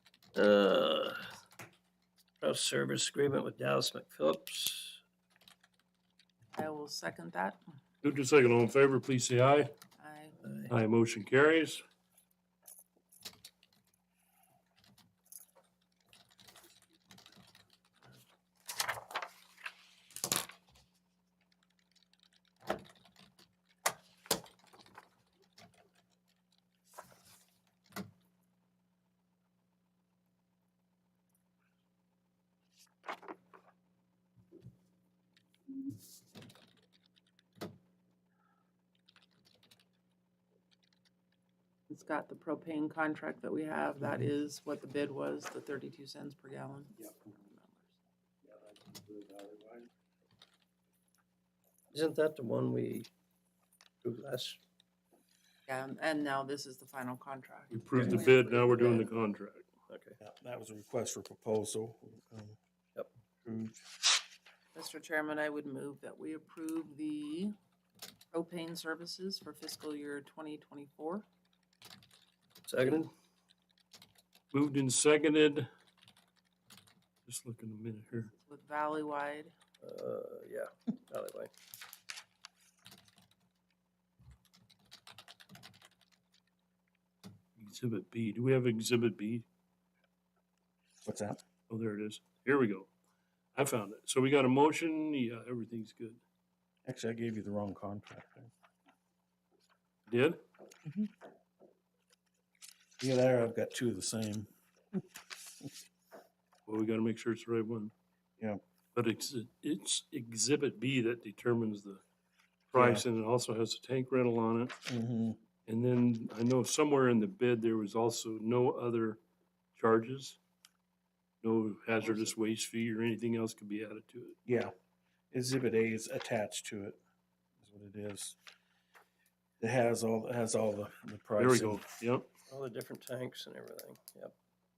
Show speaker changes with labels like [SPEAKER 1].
[SPEAKER 1] uh, pro service agreement with Dallas McPhillips.
[SPEAKER 2] I will second that.
[SPEAKER 3] Moved and second, all in favor, please say aye.
[SPEAKER 2] I,
[SPEAKER 1] Aye.
[SPEAKER 3] Aye, motion carries.
[SPEAKER 2] it's got the propane contract that we have. That is what the bid was, the thirty-two cents per gallon.
[SPEAKER 1] Isn't that the one we approved last?
[SPEAKER 2] Yeah, and- and now this is the final contract.
[SPEAKER 3] We approved the bid, now we're doing the contract.
[SPEAKER 1] Okay.
[SPEAKER 4] Yeah, That was a request for proposal. um,
[SPEAKER 1] Yep.
[SPEAKER 4] approved.
[SPEAKER 2] Mr. Chairman, I would move that we approve the propane services for fiscal year twenty twenty-four.
[SPEAKER 1] Seconded?
[SPEAKER 3] Moved and seconded. Just looking a minute here.
[SPEAKER 2] with Valleywide.
[SPEAKER 1] Uh, yeah, alleyway.
[SPEAKER 3] Exhibit B, do we have exhibit B?
[SPEAKER 4] What's that?
[SPEAKER 3] Oh, there it is. Here we go. I found it. So we got a motion, yeah, everything's good.
[SPEAKER 4] Actually, I gave you the wrong contract. there.
[SPEAKER 3] Did?
[SPEAKER 4] Yeah, there, I've got two of the same.
[SPEAKER 3] Well, we gotta make sure it's the right one.
[SPEAKER 4] Yeah.
[SPEAKER 3] But it's, it's exhibit B that determines the price and it also has a tank rental on it.
[SPEAKER 4] Mhm.
[SPEAKER 3] And then I know somewhere in the bid, there was also no other charges. No hazardous waste fee or anything else could be added to it.
[SPEAKER 4] Yeah, exhibit A is attached to it, is what it is. It has all, it has all the, the pricing.
[SPEAKER 3] There we go. Yep.
[SPEAKER 1] All the different tanks and everything, yep.